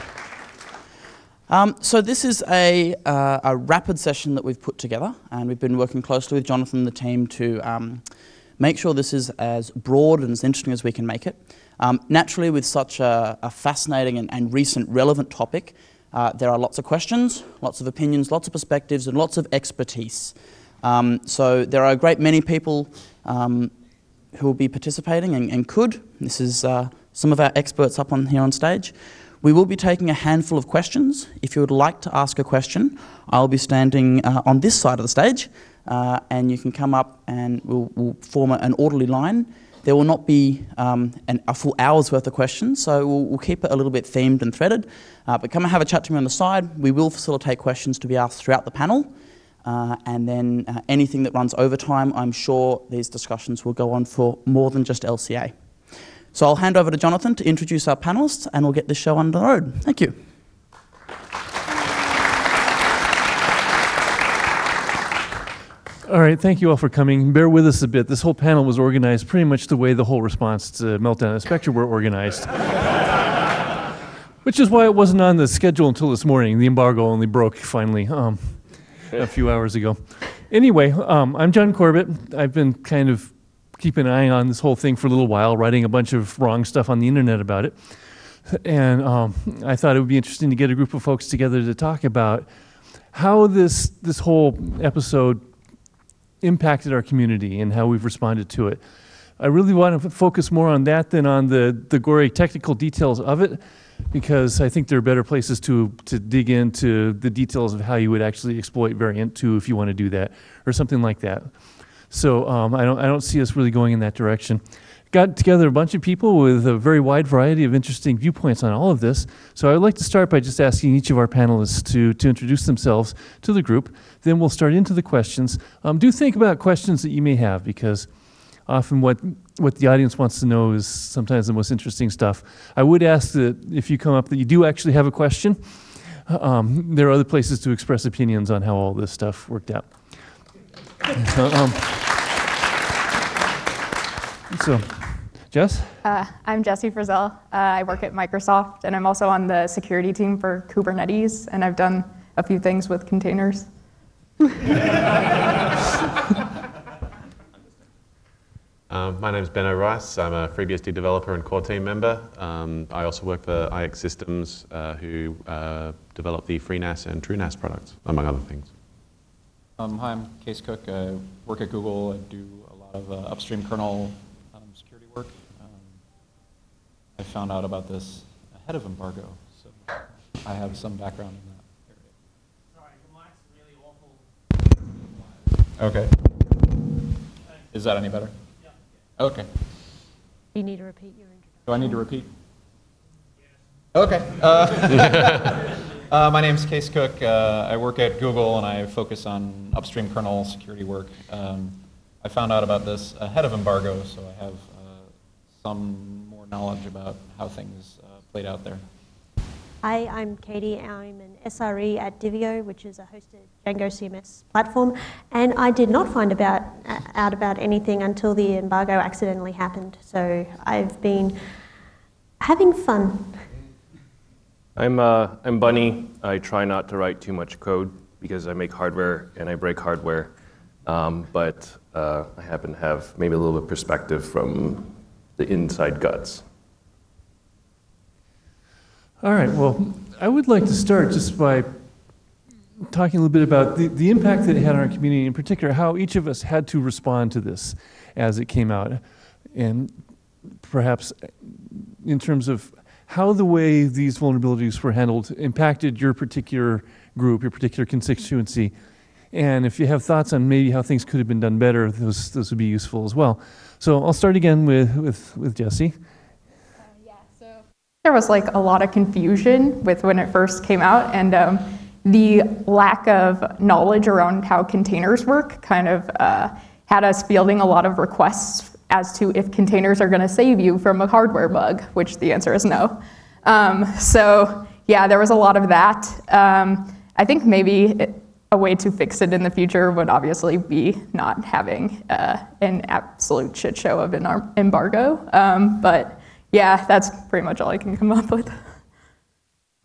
Um, so this is a, uh, a rapid session that we've put together, and we've been working closely with Jonathan and the team to um, make sure this is as broad and as interesting as we can make it. Um, naturally, with such a, a fascinating and, and, recent relevant topic, uh, there are lots of questions, lots of opinions, lots of perspectives, and lots of expertise. Um, so there are a great many people um, who will be participating and, and could. This is uh, some of our experts up on here on stage. We will be taking a handful of questions. If you would like to ask a question, I'll be standing uh, on this side of the stage, uh, and you can come up and we'll, we'll form a, an orderly line. There will not be um, an, a full hour's worth of questions, so we'll, we'll keep it a little bit themed and threaded. Uh, but come and have a chat to me on the side. We will facilitate questions to be asked throughout the panel. Uh, and then uh, anything that runs over time, I'm sure these discussions will go on for more than just LCA. So I'll hand over to Jonathan to introduce our panelists and we'll get this show on the road. Thank you. All right, thank you all for coming. Bear with us a bit. This whole panel was organized pretty much the way the whole response to Meltdown at Spectre were organized. Which is why it wasn't on the schedule until this morning. The embargo only broke finally um, a few hours ago. Anyway, um, I'm Jon Corbet. I've been kind of keeping an eye on this whole thing for a little while, writing a bunch of wrong stuff on the internet about it. And um, I thought it would be interesting to get a group of folks together to talk about how this this whole episode impacted our community and how we've responded to it. I really want to focus more on that than on the, the gory technical details of it, because I think there are better places to, to dig into the details of how you would actually exploit Variant 2 if you want to do that, or something like that. So um, I, don't, I don't see us really going in that direction. Got together a bunch of people with a very wide variety of interesting viewpoints on all of this. So I'd like to start by just asking each of our panelists to, to introduce themselves to the group. Then we'll start into the questions. Um, do think about questions that you may have because often what, what the audience wants to know is sometimes the most interesting stuff. I would ask that if you come up that you do actually have a question. Um, there are other places to express opinions on how all this stuff worked out. um, so, Jess? Uh, I'm Jesse Frazelle. Uh, I work at Microsoft, and I'm also on the security team for Kubernetes, and I've done a few things with containers. Um, my name is Benno Rice. I'm a FreeBSD developer and core team member. Um, I also work for iXsystems, uh, who uh, develop the FreeNAS and TrueNAS products, among other things. Um, hi, I'm Kees Cook. I work at Google. I do a lot of uh, upstream kernel um, security work. Um, I found out about this ahead of embargo, so I have some background in that area. Sorry, the mic's really awful. Okay. Is that any better? Okay. You need to repeat your introduction. Do I need to repeat? Okay. Uh, Uh, my name is Kees Cook. Uh, I work at Google and I focus on upstream kernel security work. Um, I found out about this ahead of embargo, so I have uh, some more knowledge about how things uh, played out there. Hi, I'm Katie. I'm an SRE at Divio, which is a hosted Django CMS platform, and I did not find about, uh, out about anything until the embargo accidentally happened. So I've been having fun. I'm, uh, I'm bunnie. I try not to write too much code because I make hardware and I break hardware. Um, but uh, I happen to have maybe a little bit of perspective from the inside guts. All right, well, I would like to start just by talking a little bit about the, the impact that it had on our community, in particular, how each of us had to respond to this as it came out. And perhaps in terms of how the way these vulnerabilities were handled impacted your particular group, your particular constituency. And if you have thoughts on maybe how things could have been done better, those, those would be useful as well. So I'll start again with, with, with Jessie. There was like a lot of confusion with when it first came out, and um, the lack of knowledge around how containers work kind of uh, had us fielding a lot of requests as to if containers are going to save you from a hardware bug, which the answer is no. Um, so yeah, there was a lot of that. Um, I think maybe it, a way to fix it in the future would obviously be not having uh, an absolute shit show of an embargo. Um, but yeah, that's pretty much all I can come up with.